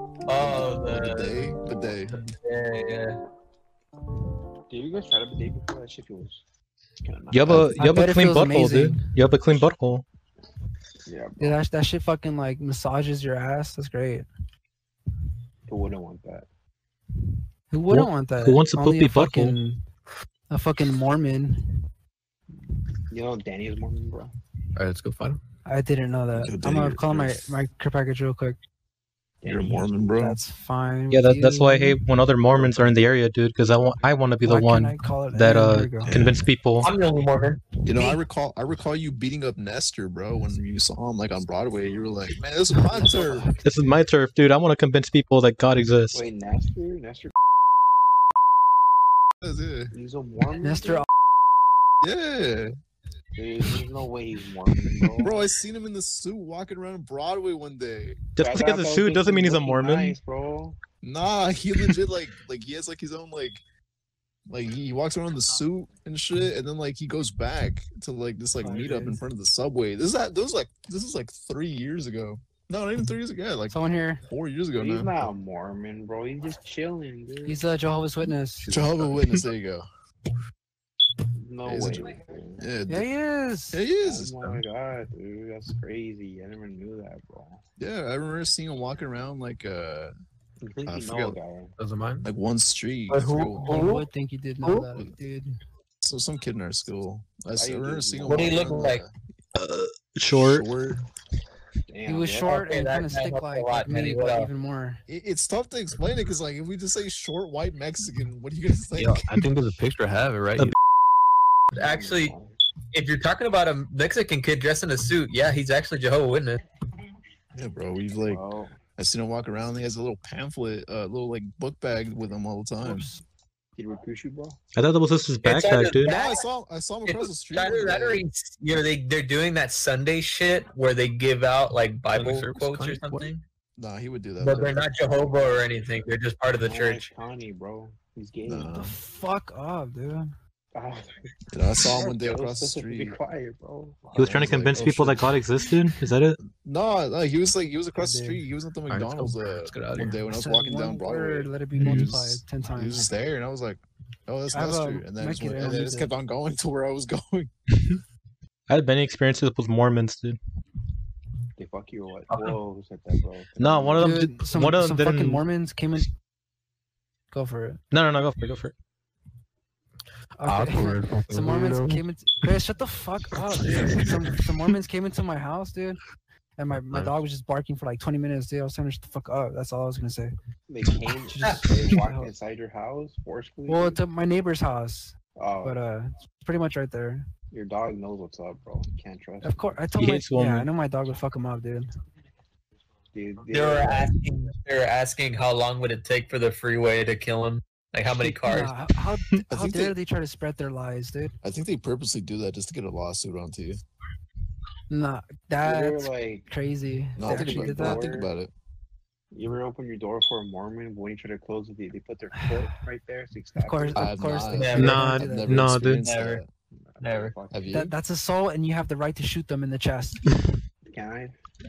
Oh, the Bidet, bidet. yeah, yeah. Did you guys try to be before that shit was? You have a I you have bet a it clean feels butthole, amazing. dude. You have a clean butthole. Yeah, Dude, that, that shit fucking like massages your ass. That's great. who wouldn't want that? Who wouldn't want that? who wants a Only poopy butthole? fucking, A fucking Mormon. You know, Danny's Mormon, bro. All right, let's go find him. I didn't know that. Dude, I'm gonna you're- call my you're- my care package real quick. You're a Mormon, bro. That's fine. Yeah, with that, that's why I you. hate when other Mormons are in the area, dude. Because I want I want to be the Why can't one I call it that Anne? uh There you go. convince people. I'm the only Mormon. You know, I recall, I recall you beating up Nestor, bro. When you saw him like on Broadway, you were like, "Man, this is my turn." This is my turf, dude. I want to convince people that God exists. Wait, Nestor? Nestor? That's it. He's a Mormon? Nestor bro? Yeah, Dude, there's no way he's Mormon, bro. bro. I seen him in the suit walking around Broadway one day. Just I because thought the those suit things doesn't mean he's a look Mormon. Nice, bro. Nah, he legit like like he has like his own like like he walks around in the suit and shit, and then like he goes back to like this like Oh, meetup in yes. front of the subway. This is that this is like this is like three years ago. No, not even three years ago. Yeah, like Someone here. four years ago He's now. not a Mormon, bro. He's just chilling, dude. He's a Jehovah's Witness. Jehovah Witness. There you go. no he's a way. Jew. dude. Yeah, Yeah, yeah, he is. yeah he is. Oh my god, dude, that's crazy. I never knew that, bro. Yeah, I remember seeing him walking around like uh You think I you know, forgot- guy? Doesn't mind. like one street. But I forget who- what- I would think you did know that, dude. So some kid in our school. I s- Why I you remember didn't seeing know? him. What do you walking around, look like? uh, Short. Damn, He was yeah. short Okay, and that- kind of that stick helps a like, lot, like me, Manny. but What else? even more. It, it's tough to explain it because like if we just say short white Mexican, what are you gonna think? Yo, I think there's a picture. I have it right. A here. Actually, if you're talking about a Mexican kid dressed in a suit, yeah, he's actually Jehovah Witness. Yeah, bro. We've like Bro, I've seen him walk around. He has a little pamphlet, a little like book bag with him all the time. Oops. did recruit you, bro? I thought that was just his It's either backpack, dude. No, that- I saw I saw him across the street. Either one that or day. he's, you know, they they're doing that Sunday shit where they give out like Bible service quotes or kind of- what? something, Nah, he would do that. but they're not Jehovah or anything. They're just part of the Orange church. County, bro. He's gay. Nah. The fuck up, dude. Ah, Dude, I saw him one day Joe's across the supposed to Be street. quiet, bro. He was I trying to was like, convince oh, people shit. that God existed. Is that it? No, no, he was like he was across the Goddamn. street. He was at the Alright, let's go. McDonald's uh, Let's get out of one here. day when I was Said walking down one Broadway. word, let it be He was- multiplied ten He was times. just there, and I was like, "Oh, that's I have Nestor," a and then I just, Mexican went, and then I just relative. kept on going to where I was going. I had many experiences with Mormons, dude. They fuck you or what? Whoa, who said that, bro? No, one of them. Dude, did- some one of some them. fucking Mormons came in. Go for it. No, no, no. Go for it. Go for it. Okay. Ah, Awkward. fucking Some Mormons weirdo. came into Chris, shut the fuck up. dude. Some, some Mormons came into my house, dude, and my, my Nice. dog was just barking for like 20 minutes, dude. I was telling her shut the fuck up. That's all I was gonna say. They came, Just- they walked inside your house forcefully. Well, it's at my neighbor's house, oh, but uh, it's pretty much right there. your dog knows what's up, bro. You can't trust. Of course, I told He my hates yeah, I women. know my dog would fuck him up, dude. Dude, They were asking. They were asking how long would it take for the freeway to kill him? Like how many cars? Nah, I how how think dare they- they... try to spread their lies, dude? I think they purposely do that just to get a lawsuit onto you. Nah, you ever that's like, crazy. No, they think actually about, did it, bro. that. think about it. you ever open your door for a Mormon when you try to close it? They, they put their foot right there. So you stop Of course, it. I of have course. not. they- Yeah, they nah, don't do I've that. never No, dude. experienced Never. that. Never. Fuck Have you? That, that's assault, and you have the right to shoot them in the chest. Can I?